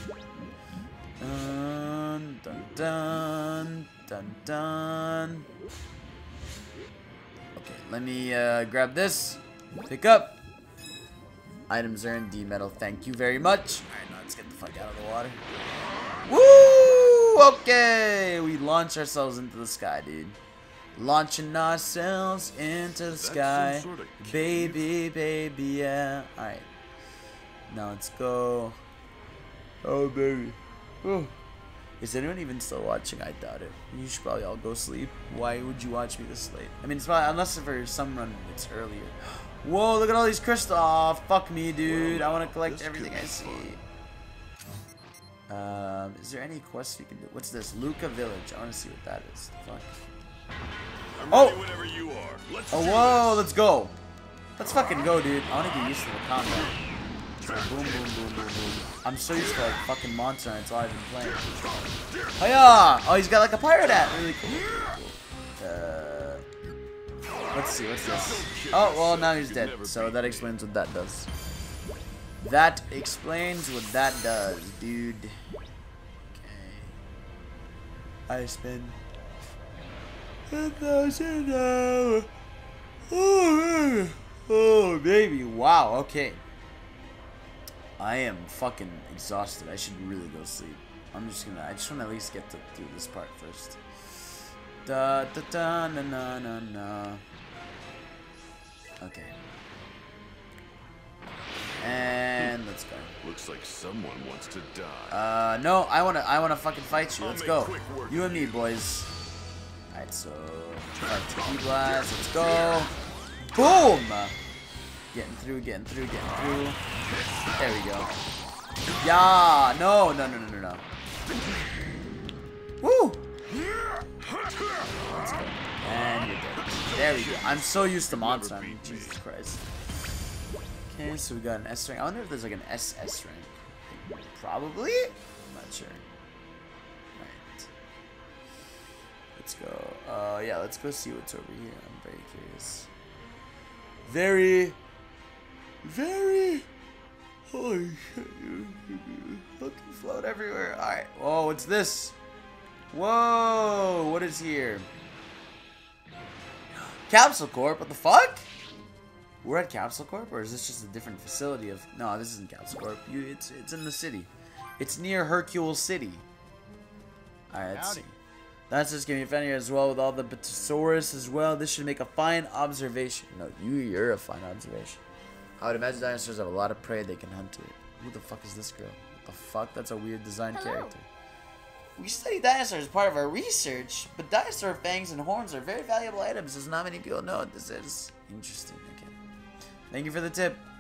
Dun, dun, dun, dun, dun. Okay, let me uh, grab this. Pick up. Items earned D medal. Thank you very much. Alright, now let's get the fuck out of the water. Woo! Okay, we launch ourselves into the sky, dude. Launching ourselves into the sky, sort of baby, baby, yeah. All right, now let's go. Oh baby. Oh. Is anyone even still watching? I doubt it. You should probably all go sleep. Why would you watch me this late? I mean, it's probably, unless for some run it's earlier. Whoa, look at all these crystals. Oh, fuck me, dude. I want to collect everything I see. Um, is there any quests we can do? What's this? Luca Village. I want to see what that is. Fuck. I'm Oh! whenever you are. Let's Oh, whoa, this. let's go. Let's fucking go, dude. I want to get used to the combat. Boom, boom, boom, boom, boom. I'm so used to like fucking Monster Hunter. It's all I've been playing. Hiya! Oh, he's got like a pirate hat. Really cool. Uh, let's see, what's this? Oh, well, now he's dead. So that explains what that does. That explains what that does, dude. Okay. I spend a thousand hours. Oh, baby. Wow, okay. I am fucking exhausted. I should really go sleep. I'm just gonna, I just wanna at least get to do this part first. Da da da na na na na. Okay. And let's go. Looks like someone wants to die. Uh, no, I wanna, I wanna fucking fight you. Let's go. You and me, boys. Alright, so fight to ki blast. Let's go. Boom! Getting through, getting through, getting through. There we go. Yeah, no, no, no, no, no, no. Woo! Let's go. And you're dead. There we go. I'm so used to monster. I mean, Jesus Christ. Okay, so we got an S rank. I wonder if there's like an SS rank. Probably? I'm not sure. Right. Let's go. Uh, yeah, let's go see what's over here. I'm very curious. very, very. Holy shit! You float everywhere. All right. Whoa, what's this? Whoa, what is here? Capsule Corp. What the fuck? We're at Capsule Corp, or is this just a different facility of? No, this isn't Capsule Corp. You, it's it's in the city. It's near Hercule City. All right, let's see. That's just giving me friendly as well with all the Batosaurus as well. This should make a fine observation. No, you, you're a fine observation. I would imagine dinosaurs have a lot of prey they can hunt to. Who the fuck is this girl? What the fuck? That's a weird design Hello. character. We study dinosaurs as part of our research, but dinosaur fangs and horns are very valuable items, as not many people know what this is. Interesting. Okay. Thank you for the tip.